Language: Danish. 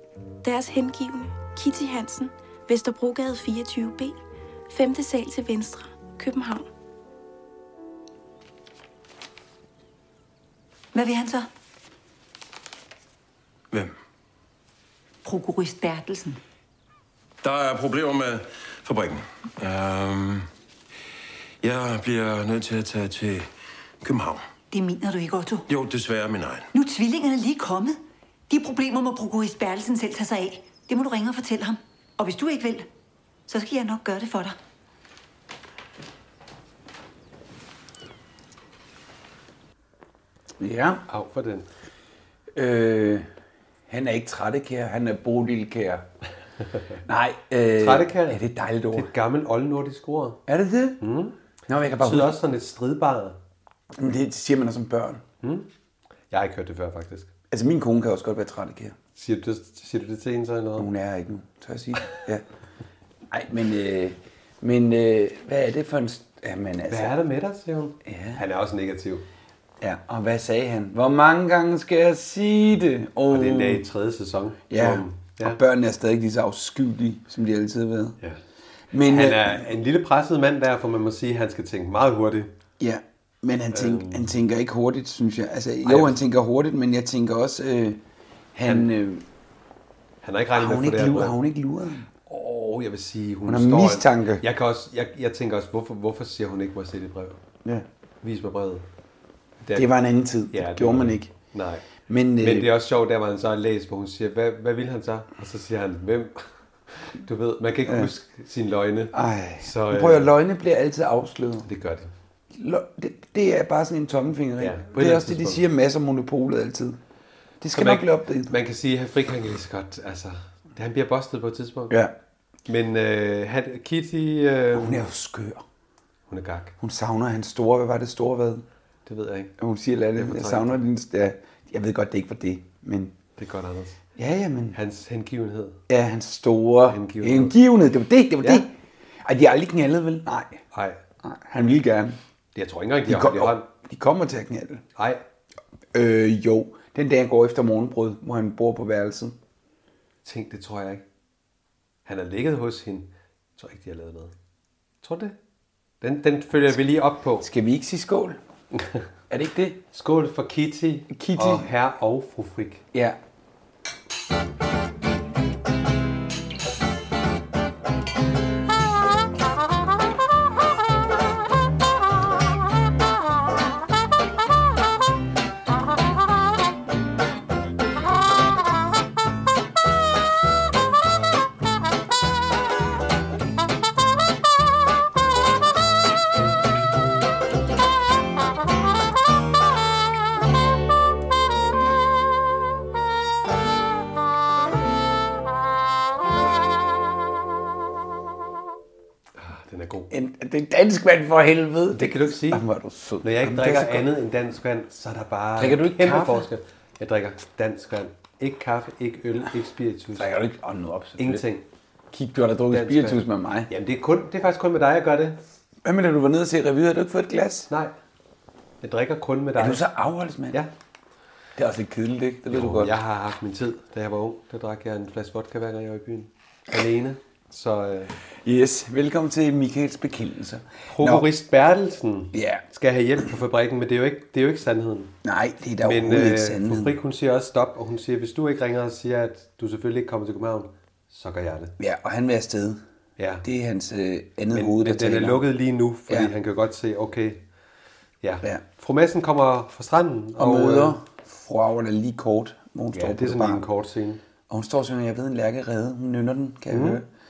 Deres hengivne, Kitty Hansen, Vesterbrogade 24B, 5. sal til venstre, København. Hvad vil han så? Hvem? Prokurist Bertelsen. Der er problemer med fabrikken. Øhm, jeg bliver nødt til at tage til København. Det mener du ikke, Otto. Jo, desværre min egen. Nu er tvillingerne lige kommet. De problemer må prokurist Bertelsen selv tage sig af. Det må du ringe og fortælle ham. Og hvis du ikke vil, så skal jeg nok gøre det for dig. Ja. Af for den. Øh, han er ikke trættekær, han er bodilkær. Nej. Øh, Trættekær? Ja, det er et dejligt Det ord. er et gammelt oldnordisk ord. Er det det? Mm. Nå, jeg kan Det bare betyder huske. også sådan et stridbar. Men Det siger man som børn. Jeg har ikke hørt det før, faktisk. Altså, min kone kan også godt være trættekær. Siger du, det- siger du det til en så eller noget? Hun er her ikke nu, tør jeg sige. Ja. Nej, men, øh, men øh, hvad er det for en... st- Jamen, altså, Hvad er der med dig, siger hun. Ja. Han er også negativ. Ja, og hvad sagde han? Hvor mange gange skal jeg sige det? Og det er endda i tredje sæson. Ja, Som- ja, ja. og børnene er stadig lige så afskyelige, som de altid har været. ja. Men, Han øh, er en lille presset mand der, for man må sige, at han skal tænke meget hurtigt. Ja, men han, tænk, øhm. han tænker ikke hurtigt, synes jeg. Altså, jo, Øh. jeg- han tænker hurtigt, men jeg tænker også, øh, han, øh, Han har ikke har, regnet med hun at få ikke det her luret, har brød. hun ikke luret ham? Åh, jeg vil sige, hun, Hun har står... mistanke. Jeg, kan også, jeg, jeg tænker også, hvorfor, hvorfor siger hun ikke, hvor jeg set et brev? Ja. Vis mig brevet. Det var en anden tid, Ja, ja, det gjorde var- man ikke. Nej. Men, øh, Men det er også sjovt, der hvor han så har læst, hvor hun siger, hvad, hvad vil han så? Og så siger han, hvem? Du ved, man kan ikke ja. huske sine løgne. Ej, Så, så, prøv at øh, høre, løgne bliver altid afsløret. Det gør det. Lø- det, det er bare sådan en tommefinger. Ja, Ja, på et det eller er andet også det, de tidspunkt. siger masser om monopolet altid. Det skal man, nok blive opdaget. man kan sige, at Frik han kan lige så godt, altså, han bliver bustet på et tidspunkt. Ja. Men øh, han, Kitty, øh, Hun er jo skør. hun er gak. Hun savner hans store, hvad var det store hvad? Det ved jeg ikke. Hun siger, lad er det, jeg fortrængt. savner din... Ja, jeg ved godt, det er ikke var det, men... Det er godt, Anders. Ja, ja, men... Hans hengivenhed. Ja, hans store Hengivenhed. hengivenhed. hengivenhed. Det var det, det var Ja. ja. det. Ej, de har aldrig knaldet, vel? Nej. Nej, Nej, han ville gerne. jeg tror ikke engang, de, De, har holdt i hånd. kom, de kommer til at knalde. Nej, Øh, jo. Den dag, han går efter morgenbrød, hvor han bor på værelset. tænk, det tror jeg ikke. Han har ligget hos hende. Jeg tror ikke, de har lavet noget. Tror du det? Den, den følger vi lige op på. Skal vi ikke sige skål? er det ikke det? Skål for Kitty, Kitty. og herre og fru Frik. Ja. Ah, den er god. En, det er en dansk mand for helvede. Det kan du ikke sige. Jamen, hvor er du sød. Når jeg ikke Jamen, det er drikker så godt. andet end dansk vand, så er der bare Drikker du ikke kæmpe kaffe? forskel. Jeg drikker dansk vand. Ikke kaffe, ikke øl, ikke spiritus. Drikker du ikke? Åh, nu op. selvfølgelig. Ingenting. Kig, du har da drukket Dansk spiritus vand. med mig. Jamen, det er, kun, det er faktisk kun med dig, jeg gør det. Hvad med, da du var nede og se revy, havde du ikke fået et glas? Nej. Jeg drikker kun med dig. Er du så afholdsmand? Ja. Det er også lidt kedeligt, ikke? Det ved du godt. Jeg har haft min tid, da jeg var ung. Der drak jeg en flaske vodka, hver gang jeg var i byen. Alene. Så øh, Yes, velkommen til Michaels bekendelser. prokurist Bertelsen Ja. skal have hjælp på fabrikken, men det er jo ikke, det er jo ikke sandheden. Nå, Nej, det er da Men overhovedet øh, ikke sandheden. fru Frik, hun siger også stop, og hun siger, hvis du ikke ringer og siger, at du selvfølgelig ikke kommer til København, så gør jeg det. Ja, og han vil afsted. Ja. Det er hans øh, andet Men, hoved, men der den taler. er lukket lige nu, fordi ja. Ja. han kan godt se, okay, ja. ja. Ja. Fru Madsen kommer fra stranden. Og, og møder øh, fru Aula lige kort, hvor hun står ja, på det er sådan lige baren. en kort scene. Og hun står og synger, jeg ved en lærke redde. Hun nynner den, kan jeg høre.